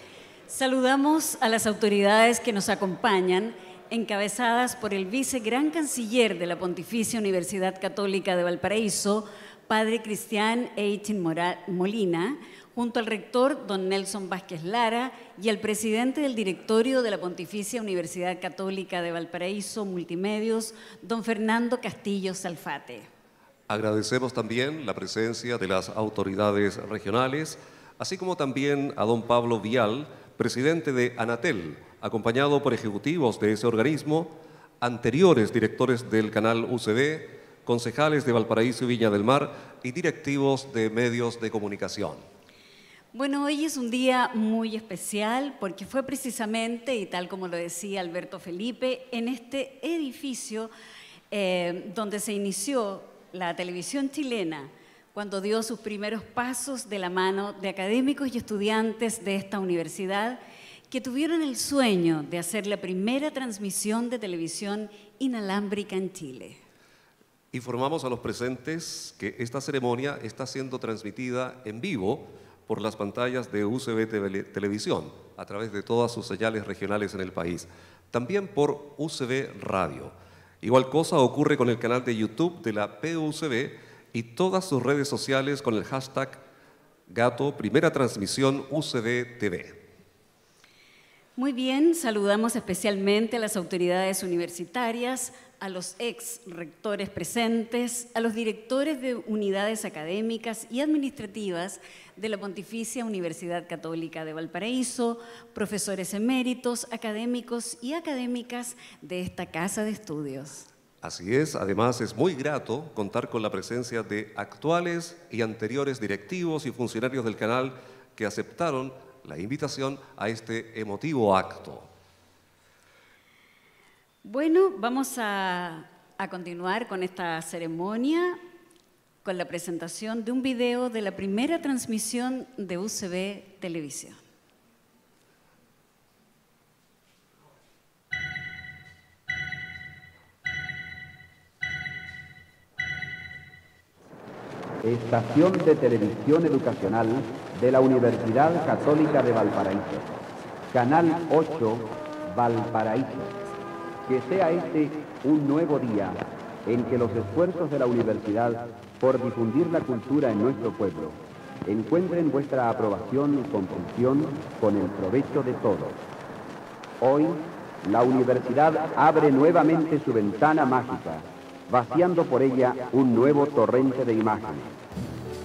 Saludamos a las autoridades que nos acompañan, encabezadas por el vice gran canciller de la Pontificia Universidad Católica de Valparaíso, padre Cristian Eitin Molina, junto al rector don Nelson Vázquez Lara y al presidente del directorio de la Pontificia Universidad Católica de Valparaíso Multimedios, don Fernando Castillo Salfate. Agradecemos también la presencia de las autoridades regionales, así como también a don Pablo Vial, presidente de Anatel, acompañado por ejecutivos de ese organismo, anteriores directores del canal UCB, concejales de Valparaíso y Viña del Mar y directivos de medios de comunicación. Bueno, hoy es un día muy especial porque fue precisamente, y tal como lo decía Alberto Felipe, en este edificio eh, donde se inició la televisión chilena cuando dio sus primeros pasos de la mano de académicos y estudiantes de esta universidad que tuvieron el sueño de hacer la primera transmisión de televisión inalámbrica en Chile. Informamos a los presentes que esta ceremonia está siendo transmitida en vivo por las pantallas de UCB Televisión a través de todas sus señales regionales en el país, también por UCB Radio. Igual cosa ocurre con el canal de YouTube de la PUCB y todas sus redes sociales con el hashtag Gato Primera Transmisión UCB. Muy bien, saludamos especialmente a las autoridades universitarias, a los ex rectores presentes, a los directores de unidades académicas y administrativas de la Pontificia Universidad Católica de Valparaíso, profesores eméritos, académicos y académicas de esta casa de estudios. Así es, además es muy grato contar con la presencia de actuales y anteriores directivos y funcionarios del canal que aceptaron la invitación a este emotivo acto. Bueno, vamos a, continuar con esta ceremonia con la presentación de un video de la primera transmisión de UCB Televisión. Estación de Televisión Educacional de la Universidad Católica de Valparaíso. Canal 8, Valparaíso. Que sea este un nuevo día en que los esfuerzos de la universidad por difundir la cultura en nuestro pueblo encuentren vuestra aprobación y comprensión con el provecho de todos. Hoy, la universidad abre nuevamente su ventana mágica, vaciando por ella un nuevo torrente de imágenes